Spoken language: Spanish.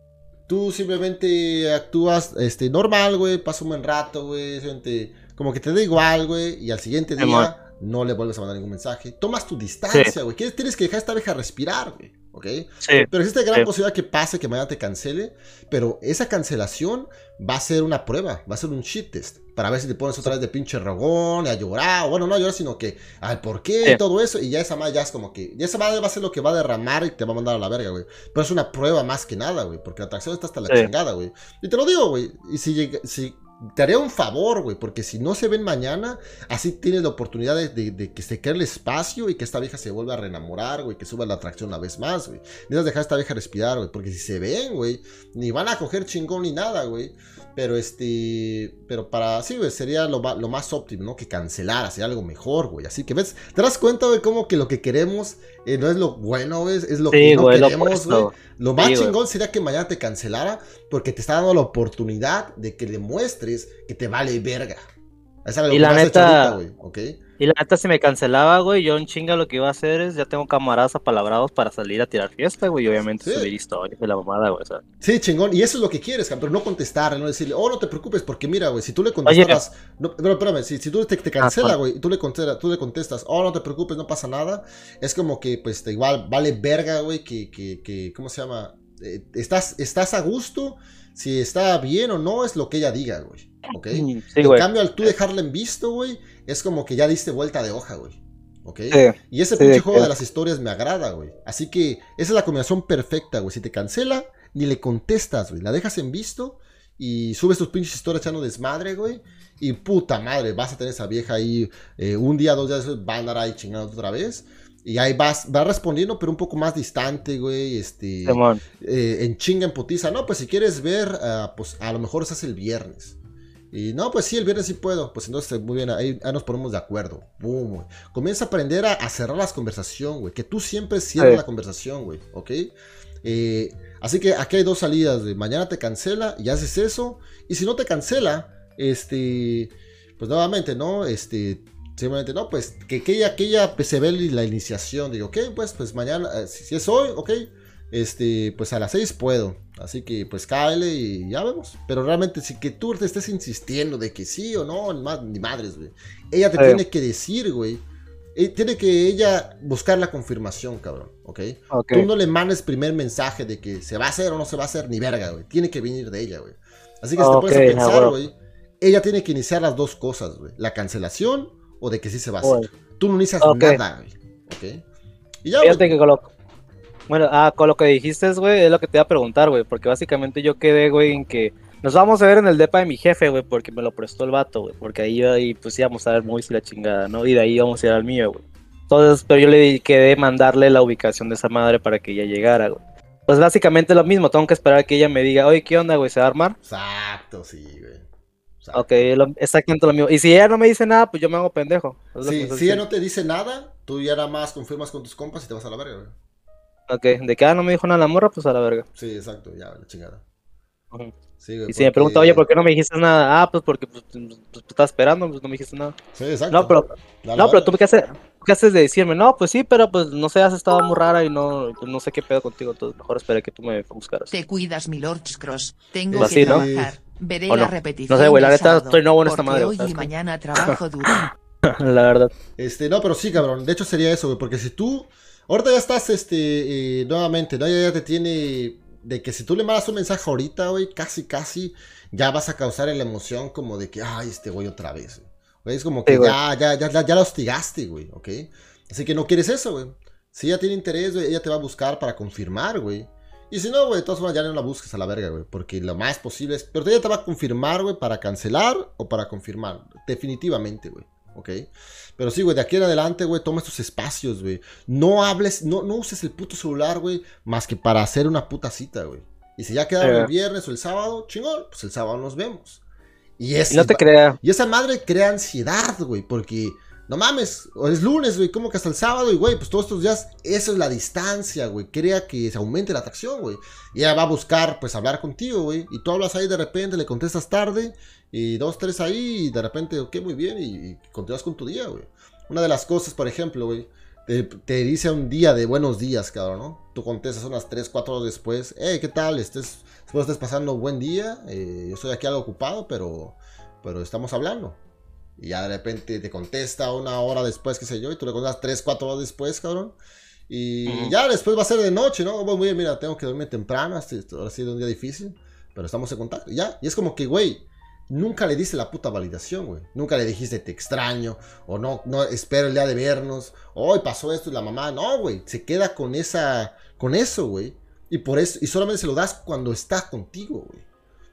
tú simplemente actúas este, normal, güey, pasa un buen rato, güey, como que te da igual, güey, y al siguiente día no le vuelves a mandar ningún mensaje. Tomas tu distancia, güey. Tienes que dejar a esta vieja respirar, güey. ¿Ok? Sí. Pero existe gran posibilidad que pase, que mañana te cancele. Pero esa cancelación va a ser una prueba, va a ser un shit test. Para ver si te pones otra vez de pinche rogón y a llorar. O bueno, no a llorar, sino que al por qué y todo eso. Y ya esa madre ya es como que. Ya esa madre va a ser lo que va a derramar y te va a mandar a la verga, güey. Pero es una prueba más que nada, güey. Porque la atracción está hasta la chingada, güey. Y te lo digo, güey. Y si, llega, si te haría un favor, güey, porque si no se ven mañana, así tienes la oportunidad de, que se quede el espacio y que esta vieja se vuelva a reenamorar, güey, que suba la atracción una vez más, güey. Necesitas dejar a esta vieja respirar, güey, porque si se ven, güey, ni van a coger chingón ni nada, güey. Pero este, pero para, sí, güey, sería lo, más óptimo, ¿no? Que cancelar, hacer algo mejor, güey. Así que, ¿ves? ¿Te das cuenta, güey, cómo que lo que queremos eh, no es lo bueno, güey? Es lo que no queremos, güey. Lo, más chingón sería que mañana te cancelara porque te está dando la oportunidad de que le muestres que te vale verga. Esa es y la neta, güey. Y la neta, si me cancelaba, güey, yo en chinga lo que iba a hacer es, ya tengo camaradas apalabrados para salir a tirar fiesta, güey, y obviamente subir historias de la mamada, güey, Sí, chingón, y eso es lo que quieres, pero no contestar, no decirle, oh, no te preocupes, porque mira, güey, si tú le contestas, no, pero espérame, si, si tú te, te cancela, güey, y tú le, contestas, tú le contestas, oh, no te preocupes, no pasa nada, es como que, pues, te igual vale verga, güey, que, que, que, ¿cómo se llama? Eh, estás, estás a gusto, si está bien o no, es lo que ella diga, güey. ¿Ok? en cambio, al tú dejarla en visto, güey, es como que ya diste vuelta de hoja, güey. ¿Ok? y ese pinche juego de las historias me agrada, güey. Así que esa es la combinación perfecta, güey. Si te cancela, ni le contestas, güey. La dejas en visto y subes tus pinches historias echando desmadre, güey. Y puta madre, vas a tener esa vieja ahí eh, un día, dos días, va a andar ahí chingando otra vez. Y ahí vas, va respondiendo, pero un poco más distante, güey. Este, eh, en chinga, en putiza. No, pues si quieres ver, uh, pues a lo mejor se hace el viernes. Y no, pues sí, el viernes sí puedo. Pues entonces, muy bien, ahí, nos ponemos de acuerdo. Boom, güey. Comienza a aprender a, cerrar las conversaciones, güey. Que tú siempre cierres la conversación, güey. ¿Ok? Eh, así que aquí hay dos salidas, güey. Mañana te cancela y haces eso. Y si no te cancela, este. Pues nuevamente, ¿no? Este Simplemente, no, pues que, que ella, que ella pues, se ve la iniciación. Digo, ok, pues, pues mañana, eh, si, es hoy, ok, este, pues a las 6 puedo. Así que pues cáele y ya vemos. Pero realmente si que tú te estés insistiendo de que sí o no, ni, madres, güey. Ella te tiene que decir, güey, eh, tiene que ella buscar la confirmación, cabrón, ¿ok? Tú no le mandes primer mensaje de que se va a hacer o no se va a hacer, ni verga, güey. Tiene que venir de ella, güey. Así que si te a pensar, güey, ella tiene que iniciar las dos cosas, güey. La cancelación o de que sí se va a hacer. Tú no inicias nada, güey. ¿Ok? Y ya, Fíjate que con lo, bueno, ah, con lo que dijiste, güey, es lo que te iba a preguntar, güey. Porque básicamente yo quedé, güey, en que nos vamos a ver en el depa de mi jefe, güey, porque me lo prestó el vato, güey. Porque ahí, ahí pues íbamos a ver muy la chingada, ¿no? Y de ahí íbamos a ir al mío, güey. Entonces, pero yo le quedé mandarle la ubicación de esa madre para que ella llegara, güey. Pues básicamente lo mismo, tengo que esperar a que ella me diga, oye, ¿qué onda, güey? ¿Se va a armar? Exacto, sí, güey. Ok, exactamente lo mismo. Y si ella no me dice nada, pues yo me hago pendejo. Sí, si ella no te dice nada, tú ya nada más confirmas con tus compas y te vas a la verga, güey. Ok, de que ah, no me dijo nada la morra, pues a la verga. Sí, exacto, ya, la chingada. y si me pregunta, oye, ¿por qué no me dijiste nada? Ah, pues porque pues, pues, pues tú estás esperando, pues no me dijiste nada. Sí, exacto. No, pero, no, pero tú qué haces, qué haces de decirme, no, pues sí, pero pues no sé, has estado muy rara y no, pues, no sé qué pedo contigo, entonces mejor esperé que tú me buscaras. Te cuidas, mi Lord Cross. Tengo que trabajar. Veré la repetición. No sé, güey, la neta estoy no en esta madre. Hoy y mañana trabajo duro. la verdad. Este, no, pero sí, cabrón. De hecho sería eso, güey, porque si tú ahorita ya estás este eh, nuevamente, ¿no? Ya, ya te tiene de que si tú le mandas un mensaje ahorita, güey, casi casi ya vas a causar la emoción como de que, ay, este güey otra vez. Güey, es como que ya, ya, ya, ya, la hostigaste, güey, ¿ok? Así que no quieres eso, güey. Si ella tiene interés, güey, ella te va a buscar para confirmar, güey. Y si no, güey, de todas formas ya no la busques a la verga, güey. Porque lo más posible es. Pero ella te va a confirmar, güey, para cancelar o para confirmar. Definitivamente, güey. ¿Ok? Pero sí, güey, de aquí en adelante, güey, toma estos espacios, güey. No hables, no, no uses el puto celular, güey, más que para hacer una puta cita, güey. Y si ya quedaron el viernes o el sábado, chingón, pues el sábado nos vemos. Y, es, no te crea. Y esa madre crea ansiedad, güey, porque no mames, es lunes, güey, como que hasta el sábado, y güey, pues todos estos días, eso es la distancia, güey, crea que se aumente la atracción, güey. Y ella va a buscar, pues, hablar contigo, güey, y tú hablas ahí de repente, le contestas tarde, y dos, tres ahí, y de repente, ok, muy bien, y, continúas con tu día, güey. Una de las cosas, por ejemplo, güey, te, dice un día de buenos días, cabrón, ¿no? Tú contestas unas tres, cuatro horas después, hey, ¿qué tal? Estés, espero estés pasando un buen día, eh, yo estoy aquí algo ocupado, pero, pero estamos hablando. Y ya de repente te contesta una hora después, qué sé yo, y tú le contestas tres, cuatro horas después, cabrón. Y ya después va a ser de noche, ¿no? muy bien, mira, tengo que dormir temprano, ha sido un día difícil, pero estamos en contacto. Y ya, y es como que, güey, nunca le diste la puta validación, güey. Nunca le dijiste te extraño, o no, no, espero el día de vernos, hoy pasó esto y la mamá, no, güey, se queda con esa, con eso, güey. Y por eso, y solamente se lo das cuando está contigo, güey.